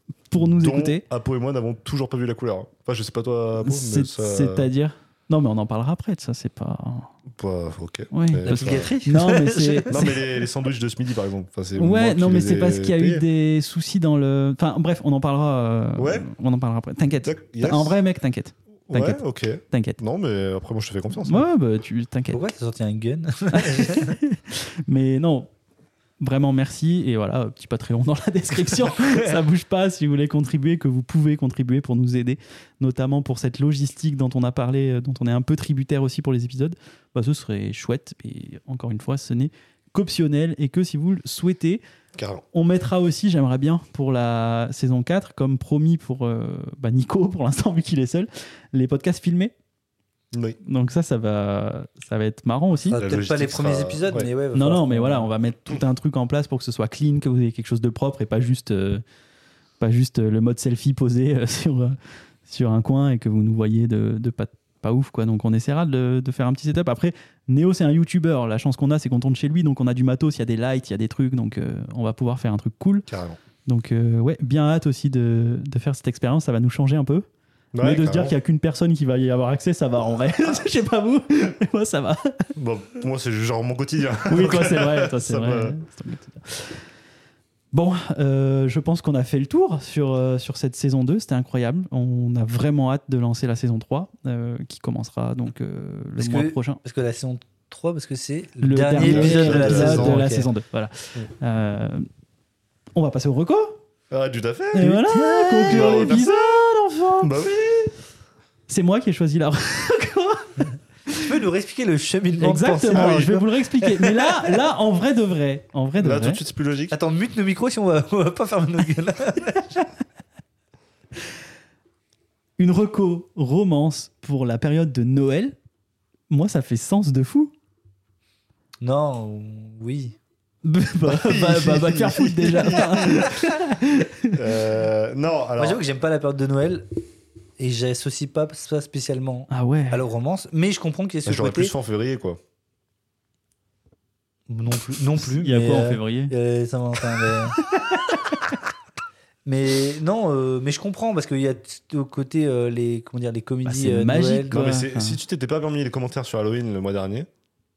pour nous dont écouter. Apo et moi n'avons toujours pas vu la couleur. Enfin je sais pas toi Apo, mais C'est- ça... C'est-à-dire. Non, mais on en parlera après de ça, c'est pas. Bah, ok. Ouais, Mais La ça- Non, mais c'est. Non mais les, les sandwichs de ce midi par exemple. Enfin, c'est moi Ouais, qui non, mais les c'est ai parce qu'il y a eu payés. des soucis dans le. Enfin, bref, on en parlera. euh, Ouais. On en parlera après. T'inquiète. Tac, yes. En vrai, mec, t'inquiète. Ouais t'inquiète. ok. T'inquiète. Non mais après moi je te fais confiance. hein. Ouais, bah, tu t'inquiètes. Pourquoi t'as sorti un gun Mais non, vraiment merci. Et voilà, petit Patreon dans la description. ça bouge pas si vous voulez contribuer, que vous pouvez contribuer pour nous aider, notamment pour cette logistique dont on a parlé, euh, dont on est un peu tributaire aussi pour les épisodes. Bah, ce serait chouette. Mais encore une fois, ce n'est qu'optionnel et que si vous le souhaitez. Carrément. On mettra aussi, j'aimerais bien, pour la saison 4, comme promis pour euh, bah, Nico, pour l'instant, vu qu'il est seul, les podcasts filmés. Oui. Donc ça, ça va, ça va être marrant aussi. La Peut-être pas les logistique premiers sera- épisodes, ouais. mais ouais. va Non, falloir non, qu'on- mais voilà, on va mettre tout un truc en place pour que ce soit clean, que vous ayez quelque chose de propre et pas juste, euh, pas juste euh, le mode selfie posé euh, sur, euh, sur un coin et que vous nous voyez de, de pas, pas ouf. quoi. Donc on essaiera de, de faire un petit setup. Après, Néo, c'est un YouTuber. La chance qu'on a, c'est qu'on tourne chez lui. Donc on a du matos, il y a des lights, il y a des trucs. Donc euh, on va pouvoir faire un truc cool. Carrément. Donc euh, ouais, bien hâte aussi de, de faire cette expérience. Ça va nous changer un peu. Ouais, mais de se dire carrément. Ah. qu'il n'y a qu'une personne qui va y avoir accès, ça va en vrai. Je sais pas vous, mais moi ça va. Bon, pour moi c'est genre mon quotidien. Oui, toi, c'est vrai. toi, c'est Ça vrai. va. C'est ton métier. Bon, euh, je pense qu'on a fait le tour sur, euh, sur cette saison 2. C'était incroyable. On a vraiment hâte de lancer la saison 3 euh, qui commencera donc euh, le Parce mois que- prochain. Parce que la saison 3, parce que c'est Le dernier, épisode épisode de la, saison, de la ok. saison 2. Voilà. Euh, on va passer au reco. Ah, tout à fait. Et voilà, conclure Bravo, l'épisode, enfin. Bah oui. C'est moi qui ai choisi la Tu peux nous réexpliquer le cheminement de pensée Exactement, Ah oui. je vais vous le réexpliquer. Mais là, là, en vrai de vrai, en vrai de Là, tout vrai, de suite, c'est plus logique. Attends, mute le micro si on va, on va pas fermer notre gueule. une reco romance pour la période de Noël, moi, ça fait sens de fou. non, oui. bah, bah, bah, bah, te faire foutre déjà. Euh, non, alors. Moi, j'avoue que j'aime pas la période de Noël et j'associe pas ça spécialement ah ouais. à la romance, mais je comprends qu'il y ait ce J'aurais côté. plus fait en février, quoi. Non plus, non plus. Il y a mais, quoi en euh, février Euh, ça va, enfin, mais... mais non, euh, mais je comprends parce qu'il y a t- au côté euh, les comment dire les Bah, comédies c'est euh, magique, Noël, quoi. Non, mais Ouais, Ah. c'est- enfin. si tu t'étais pas permis les commentaires sur Halloween le mois dernier,